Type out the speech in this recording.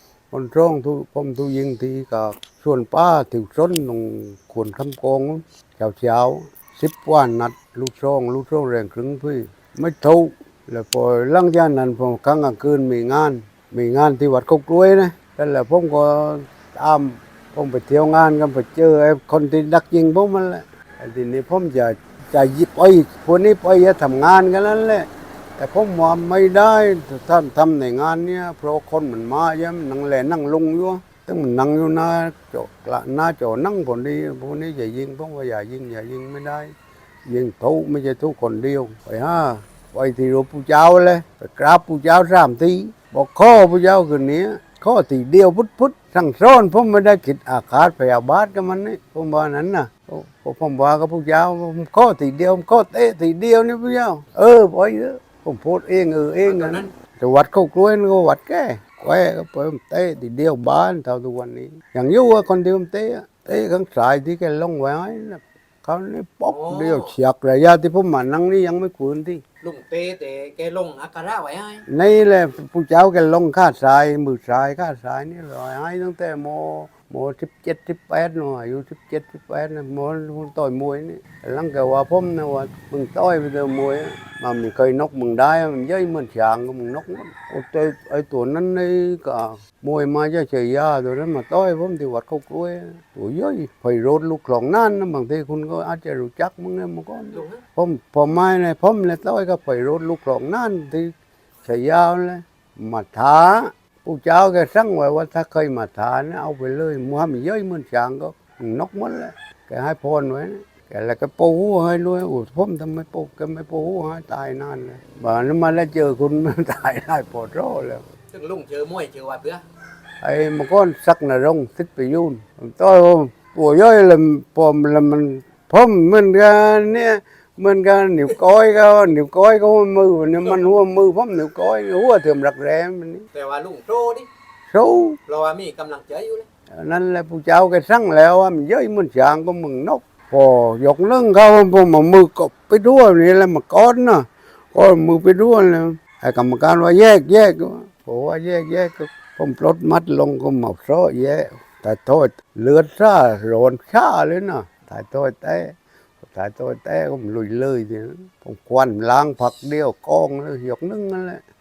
คนช่องทุผมทุยิงทีกับส่วนป้าถิวซ้นลงขวนคำกองเช้าเช้าสิบวันนัดลูกช่องลูกช่องแรงครึ่งพี่ไม่ถูกแล้วพอหลังจากนั้นผมกลางกลางคืนมีงาน มีงานที่วัดเขากล้วยนะแล้วแหละผมก็ตามผมไปเที่ยวงานกันไปเจอไอ้คนที่ดักยิงผมมันแหละทีนี้ผมจะจะยิบไอ้พวกนี้ไปจะทำงานกันนั่นแหละ แต่ผมว่าไม่ได้ท่านทำในงานเนี้ยเพราะคนมันมาเยอะนั่งแหล่นั่งลงอยู่ตึงมันนั่งอยู่หน้าจอกละหน้าจอนั่งคนเดียวพวกนี้อย่ายิงผมว่าอย่ายิงอย่ายิงไม่ได้ ยิงทุกไม่ใช่ทุกคนเดียวไปฮะไปที่รูปผู้เจ้าเลยไปกราบผู้เจ้าสามทีบอกข้อผู้เจ้าคืนนี้ข้อทีเดียวพุทธพุทธสั่งสอนผมไม่ได้คิดอาฆาตพยาบาทกับมันนี่ผมว่านั้นนะผมว่ากับผู้เจ้าข้อทีเดียวข้อเตะทีเดียวนี่ผู้เจ้าเออไปล่อยอะ ผมพูดเองเออเองตอนนะนั้นแต่วัดเขากล้วยนี่ก็วัดแก่แกก็เปิมเตะทีเดียวบ้านเท่าทุกวันนี้ อย่างอยุ่ว่าคนที่ผมเตะอะเตะข้างสายที่แกลงไว้นะเขานี่ป๊อกเดียวเฉียกระยะที่ผมมานั่งนี่ยังไม่คืนที่ลุงเตแต่แกลงอาการะไว้ให้นี่แหละผู้เจ้าแกลงข้าสายมือสายข้าสายนี่ลอยให้ตั้งแต่โม โมสิบเจ็ดสิบแปดหน่อยอายุสิบเจ็ดสิบแปดนะโมผมต่อยมวยนี่หลังแกว่าผมนะว่ามึงต่อยไปเจอมวยอะมามีเคยนกมึงได้มันเย้ยเหมือนฉางก็มึงนกมันโอ้แต่ไอ้ตัวนั้นนี่ก็มวยมาจะเฉยยาตัวนั้นมาต่อยผมที่วัดเขากล้วยตัวเย้ยไฟโรดลูกคลองนั่นนะบางทีคุณก็อาจจะรู้จักมึงนะมันก็ลุงฮะผมผมไม่เลยผมเลยต้อยก็ไปรถลูกหลองนั่นที่ชายาวเลยมาท้า ผู้เจ้าแกสั่งไว้ว่าถ้าเคยมาท้านะเอาไปเลยมัวมีเยอะเหมือนช้างก็นกหมันเลยแกให้พรไว้นะแกแล้วก็ปูหัวให้ด้วยโอ้ผมทำไมปูแกไม่ปูหัวให้ตายนานเลยบ้านนั้นมาแล้วเจอคุณมันตายได้ปวดร้อแล้วซึ่งลุงเจอมวยเจอว่าเพื่อไอ้มันก็สักนรงค์ทิศไปยุ่นผมต้อยผมปวดย่อยเลยผมแล้วมันผมเหมือนกันเนี่ย เหมือนกันนิ้วก้อยก็นิ้วก้อยก็มือเนี่ยมันหัวมือผมนิ้วก้อยหัวเถื่อมรักแร้มันนี่แต่ว่าลุงโตดิสู้เพราะว่ามีกำลังใจอยู่เลยนั่นแหละผู้เจ้าแกสั่งแล้วว่ามันย่อยเหมือนช้างก็มึงนกพอยกเรื่องเขาผมมามือกบไปด้วยนี่แหละมาก้อนนะก้อนมือไปด้วยเลยไอ้กรรมการว่าแยกแยกก็บอกว่าแยกแยกก็ผมปลดมัดลงก็หมอบโซ่แย่แต่โทษเลือดซาโรนชาเลยนะถ่ายโทษแต่ ถ่ายโทษแต่ผมลุยเลยทีนั้นผมควันล้างผักเดียวกองแล้วหยกนึงนั่นแหละ